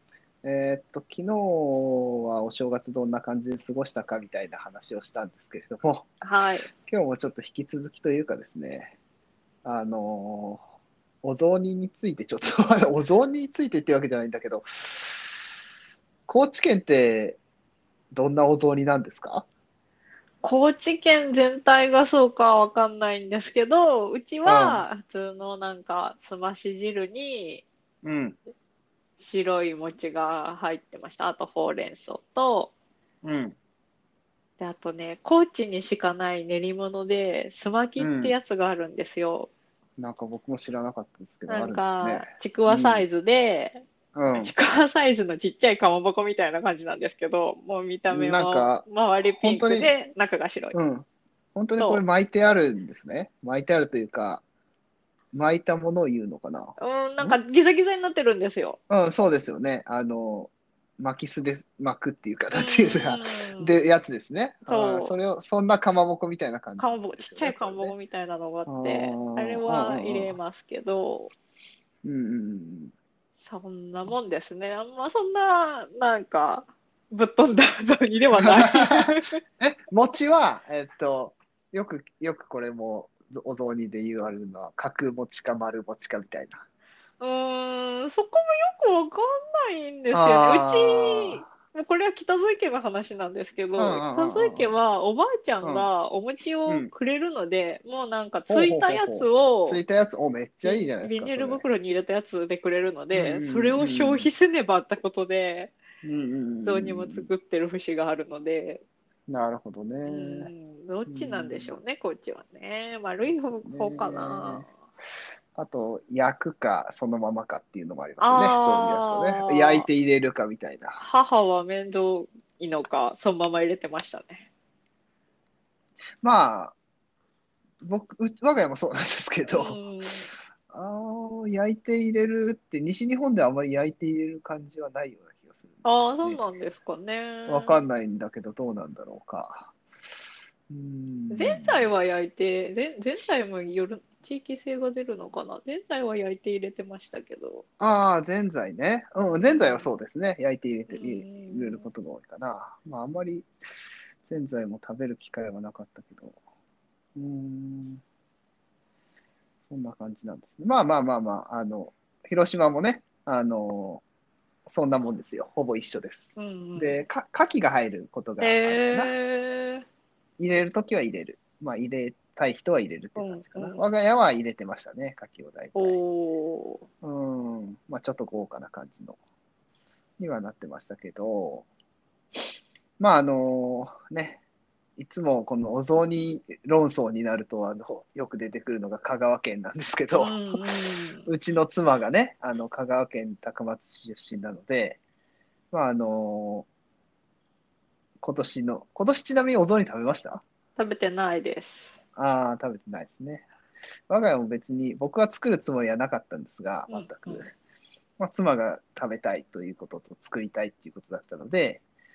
えーっと、昨日はお正月どんな感じで過ごしたかみたいな話をしたんですけれども、 はい。今日もちょっと引き続きというかですね、あのーお雑煮についてちょっと、 お雑煮についてってわけじゃないんだけど、高知県ってどんなお雑煮なんですか高知県全体がそうかはわかんないんですけど、うちは普通のなんかすまし汁にうん、白い餅が入ってました。あとほうれん草と、うん。で、あとね、高知にしかない練り物で、すまきってやつがあるんですよ。なんか僕も知らなかったですけど、なんあるんかで、ちくわサイズで、すちね。くわサイズのちっちゃいかまぼこみたいな感じなんですけど、もう見た目なんもか周りピンクで中が白い。うん、うん。本当にこれ巻いてあるんですね。巻いてあるというか、巻いたものを言うのかな。うん、なんかギザギザになってるんですよ。うん、そうですよね。あの、巻きすで巻くっていうか、なんていうか、うんで、やつですね。そうあーそれを、そんなかまぼこみたいな感じかまぼこ、ですちよねっちゃいかまぼこみたいなのがあって、こあれねれうんはうんうん入れますけど、うんうんそんなもんですね。あんまそんな、なんか、ぶっ飛んだ雑煮ではない。うん。 え、餅は、えっと、よく、よくこれも、お雑煮で言われるのは、角餅か丸餅かみたいな。うーん、そこもよくわかんないんですあよーね。うち、もうこれは北添家の話なんですけど、うんうんうんうん北添家はおばあちゃんがお餅をくれるので、もうなんかついたやつを、ついたやつ、お、めっちゃいいじゃないでビすか。ニールそれ袋に入れたやつでくれるのうんうんうで、んそれを消費せねばってことで、うんうんうん雑煮も作ってる節があるので、なるほどね。うん、どっちなんでしょうね、こっちはね。丸い方かな。あと、焼くか、そのままかっていうのもありあますーね。そういうやつね焼いて入れるかみたいな。母は面倒いのか、そのまま入れてましたね。まあ、僕、う我が家もそうなんですけど、うんあー焼いて入れるって、西日本ではあまり焼いて入れる感じはないような気がするんですああ、よそうねなんですかね。わかんないんだけど、どうなんだろうか。うーん。ぜんざいは焼いて、ぜんぜんざいもよる、地域性が出るのかな。ぜんざいは焼いて入れてましたけど。ああ、ぜんざいね。うん、ぜんざいはそうですね。焼いて入れて、う入れん入れることが多いかな。まあ、あんまりぜんざいも食べる機会はなかったけど。うーん。そんな感じなんですね。まあまあまあまあ、あの、広島もね、あの、そんなもんですよ。ほぼ一緒です。うんうんで、か、牡蠣が入ることがあるかな。へえ。入れるときは入れる。まあ、入れたい人は入れるって感じかな。うんうん我が家は入れてましたね、牡蠣を大体。おー。うん、まあちょっと豪華な感じのにはなってましたけど、まああのね、いつもこのお雑煮論争になるとあのよく出てくるのが香川県なんですけど、うんうんうちの妻がね、あの香川県高松市出身なので、まああの今年の、今年ちなみにお雑煮食べました食べてないです。ああ、食べてないですね。我が家も別に僕は作るつもりはなかったんですが、う全んく。うんまあ、妻が食べたいということと作りたいということだったので、